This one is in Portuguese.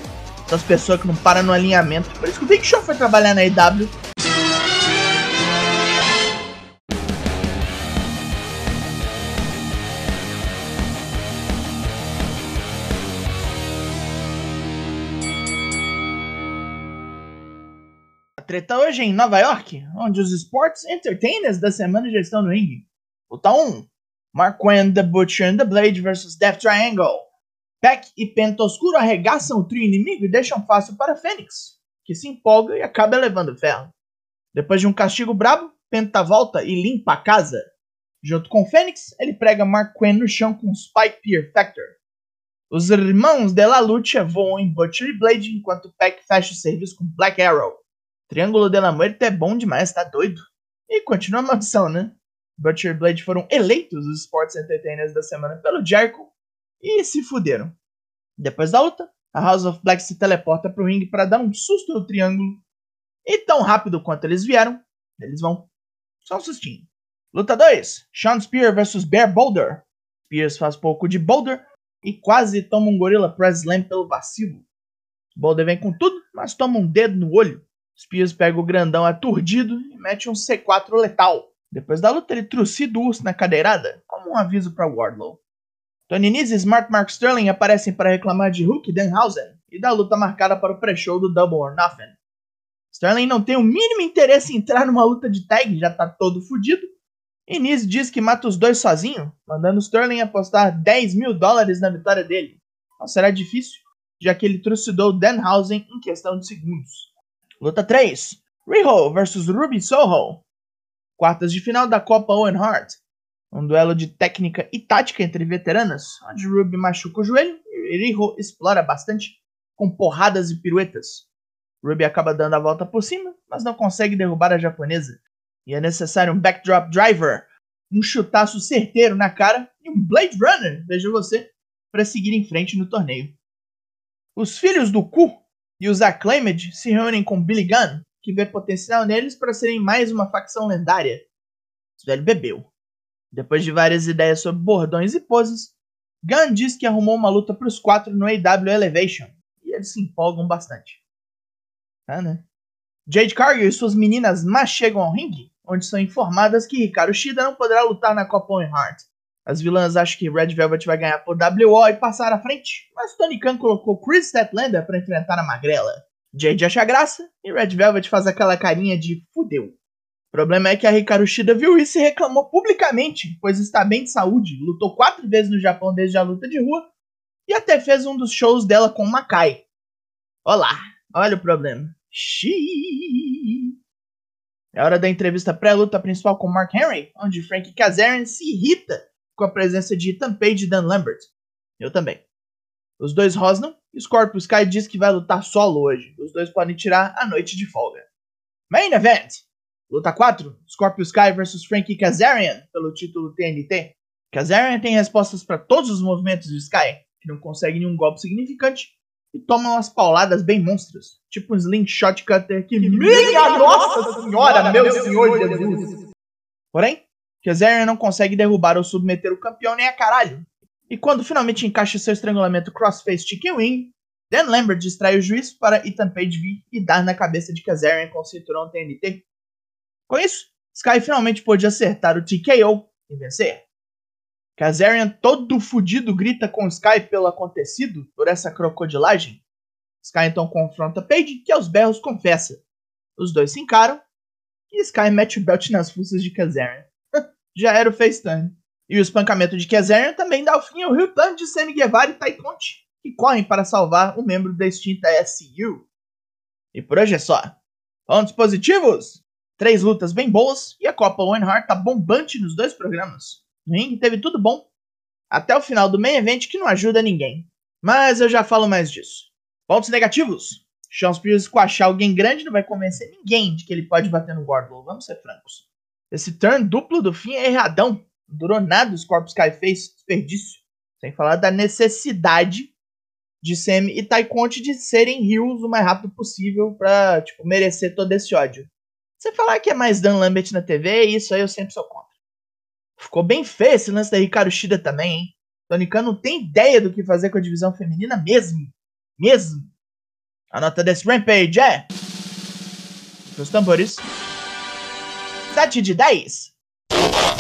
Essas pessoas que não param no alinhamento. Por isso que o Big Show foi trabalhar na AW. A treta hoje é em Nova York, onde os Sports Entertainers da semana já estão no ringue. Luta 1. Mark Quinn, The Butcher and The Blade vs Death Triangle. Peck e Penta Oscuro arregaçam o trio inimigo e deixam fácil para Fênix, que se empolga e acaba levando ferro. Depois de um castigo brabo, Penta volta e limpa a casa. Junto com Fênix, ele prega Mark Quinn no chão com Spike Peer Factor. Os irmãos de La Lucha voam em Butcher e Blade enquanto Peck fecha o serviço com Black Arrow. Triângulo de la Muerte é bom demais, tá doido? E continua a maldição, né? Butcher Blade foram eleitos os Sports Entertainers da semana pelo Jericho e se fuderam. Depois da luta, a House of Black se teleporta pro ringue para dar um susto no triângulo. E tão rápido quanto eles vieram, eles vão. Só um sustinho. Luta 2: Sean Spear vs Bear Boulder. Spears faz pouco de Boulder e quase toma um Gorilla Press Slam pelo vacilo. Boulder vem com tudo, mas toma um dedo no olho. Spears pega o grandão aturdido e mete um C4 letal. Depois da luta, ele trucida o urso na cadeirada, como um aviso para Wardlow. Tony Nese e Smart Mark Sterling aparecem para reclamar de Hook e Danhausen e da luta marcada para o pré-show do Double or Nothing. Sterling não tem o mínimo interesse em entrar numa luta de tag, já tá todo fudido. E Nese diz que mata os dois sozinho, mandando Sterling apostar 10 mil dólares na vitória dele. Não será difícil, já que ele trucidou Danhausen em questão de segundos. Luta 3: Riho vs Ruby Soho. Quartas de final da Copa Owen Hart. Um duelo de técnica e tática entre veteranas, onde Ruby machuca o joelho e Riho explora bastante com porradas e piruetas. Ruby acaba dando a volta por cima, mas não consegue derrubar a japonesa. E é necessário um backdrop driver, um chutaço certeiro na cara e um Blade Runner, veja você, para seguir em frente no torneio. Os filhos do cu e os Acclaimed se reúnem com Billy Gunn, que vê potencial neles para serem mais uma facção lendária. O velho bebeu. Depois de várias ideias sobre bordões e poses, Gunn diz que arrumou uma luta para os quatro no AW Elevation, e eles se empolgam bastante. Tá, né? Jade Cargill e suas meninas mais chegam ao ringue, onde são informadas que Hikaru Shida não poderá lutar na Copa Owen Hart. As vilãs acham que Red Velvet vai ganhar por WO e passar à frente, mas Tony Khan colocou Chris Statlander para enfrentar a Magrela. Jade acha graça e Red Velvet faz aquela carinha de fudeu. O problema é que a Hikaru Shida viu isso e reclamou publicamente, pois está bem de saúde, lutou quatro vezes no Japão desde a luta de rua e até fez um dos shows dela com Makai. Olá, olha o problema. Xiii. É hora da entrevista pré-luta principal com Mark Henry, onde Frank Kazarian se irrita com a presença de Ethan Page e Dan Lambert. Eu também. Os dois rosnam e Scorpio Sky diz que vai lutar solo hoje. Os dois podem tirar a noite de folga. Main Event! Luta 4: Scorpio Sky vs Frankie Kazarian pelo título TNT. Kazarian tem respostas para todos os movimentos de Sky, que não consegue nenhum golpe significante e toma umas pauladas bem monstras, tipo um slingshot cutter que, minha nossa senhora, meu senhor Jesus! Porém, Kazarian não consegue derrubar ou submeter o campeão nem a caralho. E quando finalmente encaixa seu estrangulamento crossface chicken wing, Dan Lambert distrai o juiz para Ethan Page vir e dar na cabeça de Kazarian com o cinturão TNT. Com isso, Sky finalmente pôde acertar o TKO e vencer. Kazarian todo fudido grita com Sky pelo acontecido, por essa crocodilagem. Sky então confronta Page, que aos berros confessa. Os dois se encaram e Sky mete o belt nas fuças de Kazarian. Já era o FaceTime. E o espancamento de Kazarian também dá o fim ao Rio Plan de Sammy Guevara e Conte, que correm para salvar o membro da extinta SCU. E por hoje é só. Pontos positivos? Três lutas bem boas e a Copa Owen Hart tá bombante nos dois programas. No ringue teve tudo bom. Até o final do main event que não ajuda ninguém. Mas eu já falo mais disso. Pontos negativos. Sean Spears esquachar alguém grande não vai convencer ninguém de que ele pode bater no Wardlow. Vamos ser francos. Esse turn duplo do fim é erradão. Não durou nada o Scorpio Sky fez desperdício. Sem falar da necessidade de Semi e Tai Conte de serem heels o mais rápido possível pra, tipo, merecer todo esse ódio. Você falar que é mais Dan Lambert na TV, isso aí eu sempre sou contra. Ficou bem feio esse lance da Ricardo Shida também, hein? Tony Khan não tem ideia do que fazer com a divisão feminina mesmo. Mesmo. A nota desse Rampage é... Os tambores. 7 de 10.